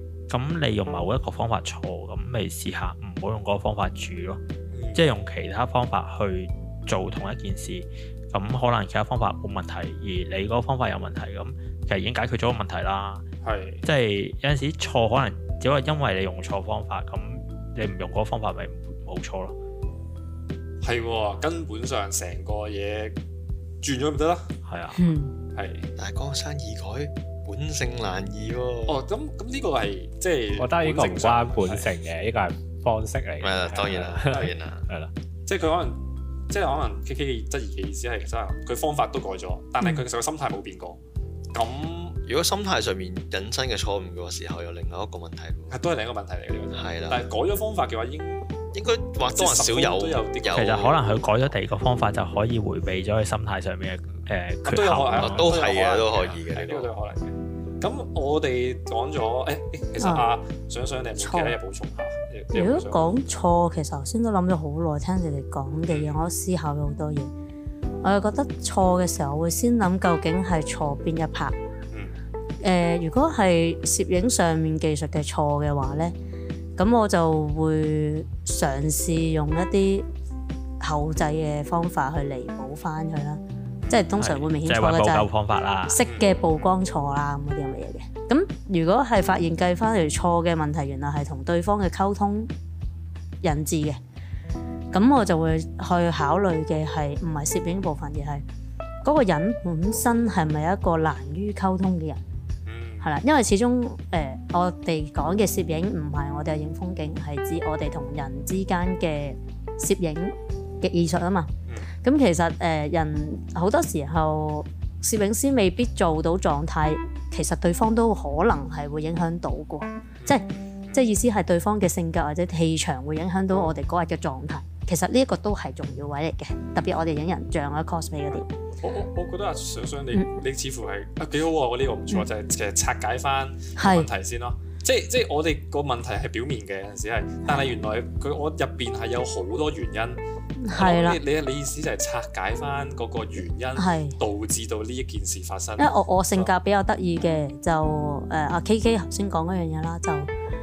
咁你用某一個方法錯，咁咪試下唔好用嗰個方法住咯，嗯即係用其他方法去做同一件事，咁可能其他方法冇問題，而你嗰個方法有問題，咁其實已經解決咗個問題啦。係即係有陣時錯可能只係因為你用錯方法，咁你唔用嗰個方法咪冇錯咯。係喎，根本上成個嘢轉咗咪得啦，係啊。嗯，係。但係江山易改，本性難移喎。哦，咁咁呢個係即係，我覺得呢個唔關本，性嘅，呢個係方式嚟嘅。咁啊，當然啦，當然啦，係啦，即係佢可能即係可能 K K 嘅質疑嘅意思係，其實佢方法都改咗，但嗯係佢其實個心態冇變過，咁如果心態上面引申嘅錯誤嘅時候，有另外一個問題喎。係都係另一個問題嚟嘅呢個。係但係啦，改咗方法嘅話，應應該或多或少即係十有分都有啲其實可能佢改咗第二個方法就可以迴避咗佢心態上面嘅誒缺都有陷可咯能，都係有嘅都可以嘅係呢個呢個都有可能嘅。咁我哋講咗，誒，其嗯實啊，想想你有冇其他嘢補充下？你有如冇果想講錯，其實頭先都諗咗好耐，聽你哋講嘅嘢，我都思考咗好多嘢。我又覺得錯嘅時候，我會先諗究竟係錯邊一 part。嗯誒、如果係攝影上面技術嘅錯嘅話呢，咁我就會嘗試用一啲後製嘅方法去彌補翻佢啦。即係通常會明即顯係錯揾嘅就補救係方法啦。色嘅曝光錯啦，咁嗰啲咁嘅嘢嘅。咁如果係發現計翻嚟錯嘅問題，原來係同對方嘅溝通引致嘅，咁我就會去考慮嘅係唔係攝影部分，而係嗰個人本身係咪一個難於溝通嘅人。嗯係啦，因為始終誒、呃我哋講嘅攝影唔係我哋係影風景，係指我哋同人之間嘅攝影嘅藝術啊嘛。咁、其實誒、呃人好多時候攝影師未必做到狀態，其實對方都可能係會影響到嘅喎，即係即係意思係對方嘅性格或者氣場會影響到我哋嗰日嘅狀態。其實呢一個都係重要位嚟嘅，特別我哋影人像啊、cosplay 嗰啲。我我我覺得啊，想想你嗯你似乎係啊幾好喎，我呢個唔嗯錯，就係其實拆解翻。問係題先咯。即係即係我哋個問題係表面嘅有陣時係，但係原來佢我入邊係有好多原因。係啦你，你你意思就係拆解翻嗰個原因，係。導致到呢一件事發生呃因。為我我性格比較得意嘅，就誒阿 K K 頭先講嗰樣嘢啦，就